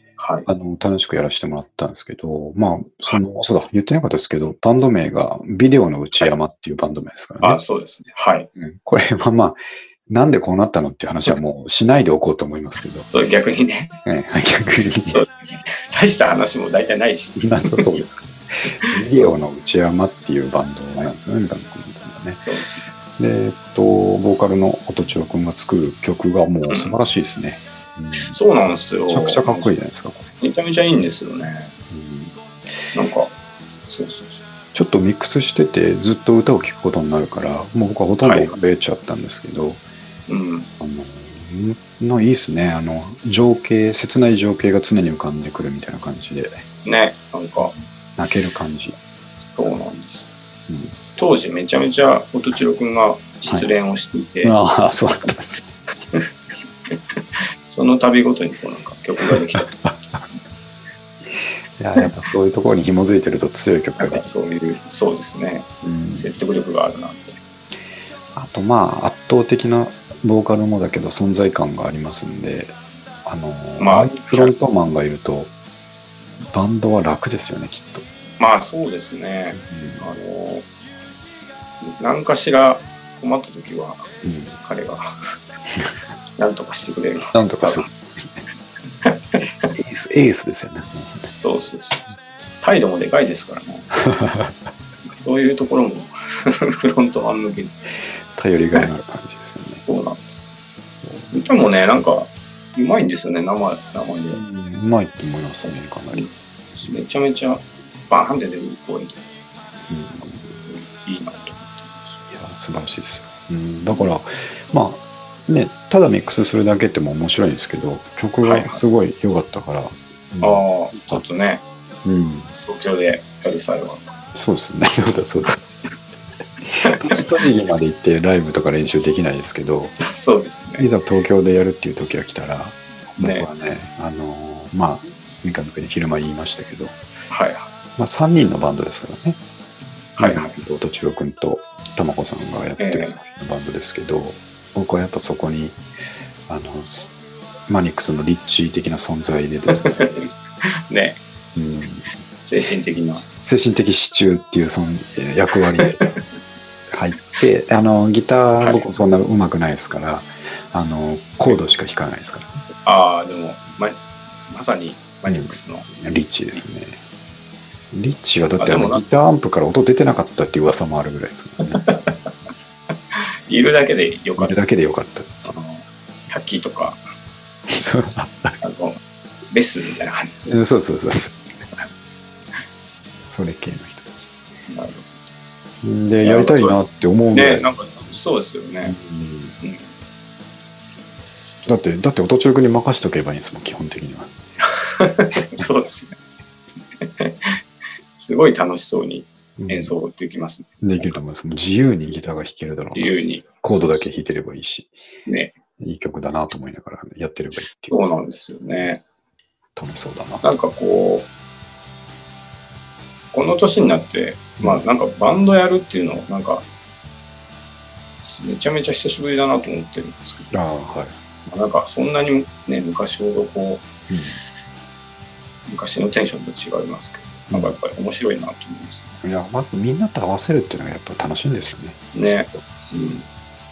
はい。あの、楽しくやらせてもらったんですけど、まあ、その、そうだ、言ってなかったですけど、バンド名が、ビデオの内山っていうバンド名ですからね。あ、そうですね。はい。うんこれはまあ、なんでこうなったのっていう話はもうしないでおこうと思いますけど、それ逆にね、 ええ逆に大した話も大体ないし。なさそうですから。リオの内山っていうバンドなんですよね、ミラノ君のね。そうですね。で、えっと、ボーカルの音千代君が作る曲がもう素晴らしいですね。うんめちそうなんですよ。ゃくちゃかっこいいじゃないですか、これ。めちゃめちゃいいんですよね。うんなんか、そうそうそう。ちょっとミックスしててずっと歌を聴くことになるからもう僕はほとんど覚えちゃったんですけど、うん。あののいいですねあの情景切ない情景が常に浮かんでくるみたいな感じでね、なんか、泣ける感じ、そうなんです。うん当時めちゃめちゃ音千代くんが失恋をしていて、ああそうだったっすその度ごとにこうなんか曲ができたりいややっぱそういうところに紐づいてると強い曲ながんでかきそういう、そうですね。る、うん説得力があるなって。あとまあ圧倒的なボーカルもだけど存在感がありますんであの、まあああいうフロントマンがいるとバンドは楽ですよねきっと、まあそうですね。あの、何かしら困った時はうんうん彼が 何とかしてくれる。なんとかする。エース、エースですよね。そうそうそう。態度もでかいですから ね。そういうところも フロントマン向けに頼りがいのある感じですよね。そうなんです。歌もね、なんか、うまいんですよね、生、生でう。まいと思いますね、かなり。めちゃめちゃ、バーンって出る声で、うん、いいいなと思ってます。や、素晴らしいですよ。うん、だから、まあ、ね、ただミックスするだけっても面白いんですけど、曲がすごい良かったから。うんああ、ちょっとね、うん、東京でやる際は。 そうですね。 そうだ、そうだ。栃木まで行ってライブとか練習できないですけど、そうですいね。ざ東京でやるっていう時が来たら、僕ねはね、あのーまあ、三上君に昼間言いましたけど、はい。まあ、3人のバンドですからね。。はいはいと千代君と玉子さんがやってるバンドですけど、僕はやっぱそこに、あの、すマニックスのリッチー的な存在でです ね、ね、うん、精神的な。精神的支柱っていう存えー役割で入 って、あの、ギタはーい僕もそんな上手くないですから、あの、コードしか弾かないですから、ああ、でも、ま、まさにマニックスの。リッチーですね。リッチーはだってああでものなギターアンプから音出てなかったっていう噂もあるぐらいです からね。いるだけでよこかっれた。だけでよかった。タッキーとか、そうあの、ベスみたいな感じですね。うんそうそうそうそう。それ系の人たち。なるほで、やりたいなって思うどぐらね、い。なんか楽しそうですよね。うんうん。だって、だって、お途中君に任しとけばいいんですもん、基本的には。 そうですね。すごい楽しそうにうん演奏できますね。できると思います。もう自由にギターが弾けるだろう自な。由に。コードだけ弾いてればいいし、ね。いい曲だなと思いながらやってればいいっていそうう。なんですよね。楽しそうだな。なんかこう、この年になって、まあなんかバンドやるっていうのを、なんか、めちゃめちゃ久しぶりだなと思ってるんですけど、ああ、はい。まあなんかそんなにね、昔ほどこう、昔のテンションと違いますけど、なんかやっぱり面白いなと思いますいや、まあ、みんなと合わせるっていうのがやっぱ楽しいんですよね。ね。ね